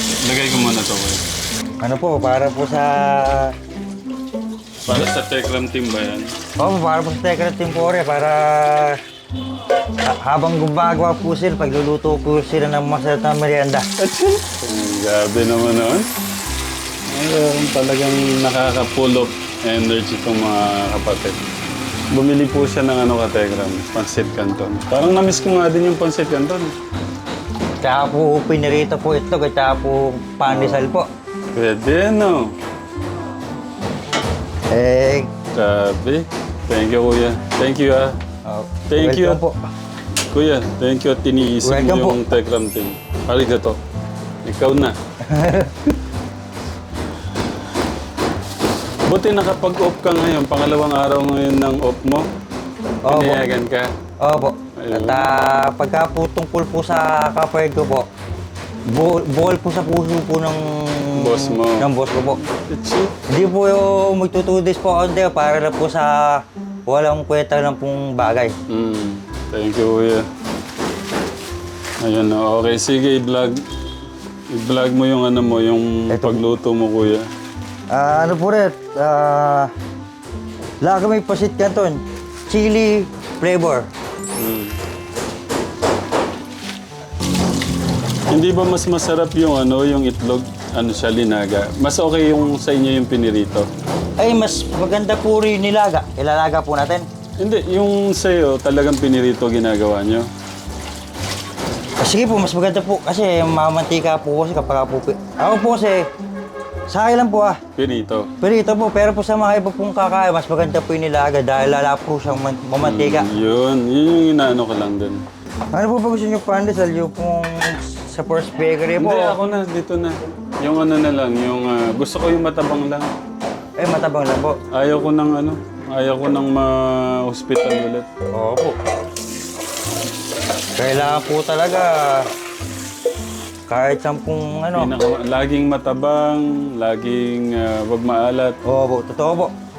Lagay ko muna to, Kuya. Ano po, para po sa... Para sa Tekram team ba yan? Oh, para po sa Tekra Tempore, para... ha- habang gumagawa po sila, pagluluto po sila ng masarap na merienda. Ang Grabe naman noon. Ayun, talagang nakaka-pull of energy itong mga kapatid. Bumili po siya ng ano ka Tegram, Pansit Canton. Parang na-miss ko nga din yung Pansit Canton. Tsaka po pinirito po itlog at tsaka po pandesal po. Pwede, no? Eh, Grabe. Thank you, Kuya. Thank you, ah. oh, Thank you. welcome po. Kuya, thank you at tiniisip Welcome mo yung Tekram team. Arigato. Ikaw na. Buti nakapag-off ka ngayon. Pangalawang araw ngayon ng off mo. Opo. Pinayagan ka. Opo. Ayun. At ah, pagka po tungkol po sa kapatid ko po, bu- buhol po sa puso po ng... Boss mo. Ng boss ko po. Hindi po yung magtutudes po ako para lang po sa walang kwenta lang pong bagay. Mm. Thank you, Kuya. Ayun na. Okay, sige, i-vlog. I-vlog mo yung ano mo, yung Ito. pagluto mo, Kuya. Ah, ano po rin, ah... lagi may pasit canton. Chili flavor. Mm. Hindi ba mas masarap yung ano, yung itlog, ano siya, linaga? Mas okay yung sa inyo yung pinirito? Ay, mas maganda po rin nilaga. Ilalaga po natin. Hindi, yung sa'yo talagang pinirito ginagawa nyo. Ah, sige po, mas maganda po. Kasi mamantika po kasi kapag po... Ako po kasi, sa akin lang po ah. Pinito. Pero ito po, pero po sa mga iba pong kakain, mas maganda po yung nilaga dahil lala po siyang man- mamantika. Mm, yun, yun yung inaano ko lang din. Ano po ba gusto niyo pandesal? Yung pong sa first bakery po. Hindi, ako na, dito na. Yung ano na lang, yung ah, gusto ko yung matabang lang. Eh, matabang lang po. Ayaw ko ng ano, ayaw ko ng ma-hospital ulit. Oo po. Kailangan po talaga Kahit sampung ano. Pinaka, laging matabang, laging ah, wag maalat. Oo po, totoo po.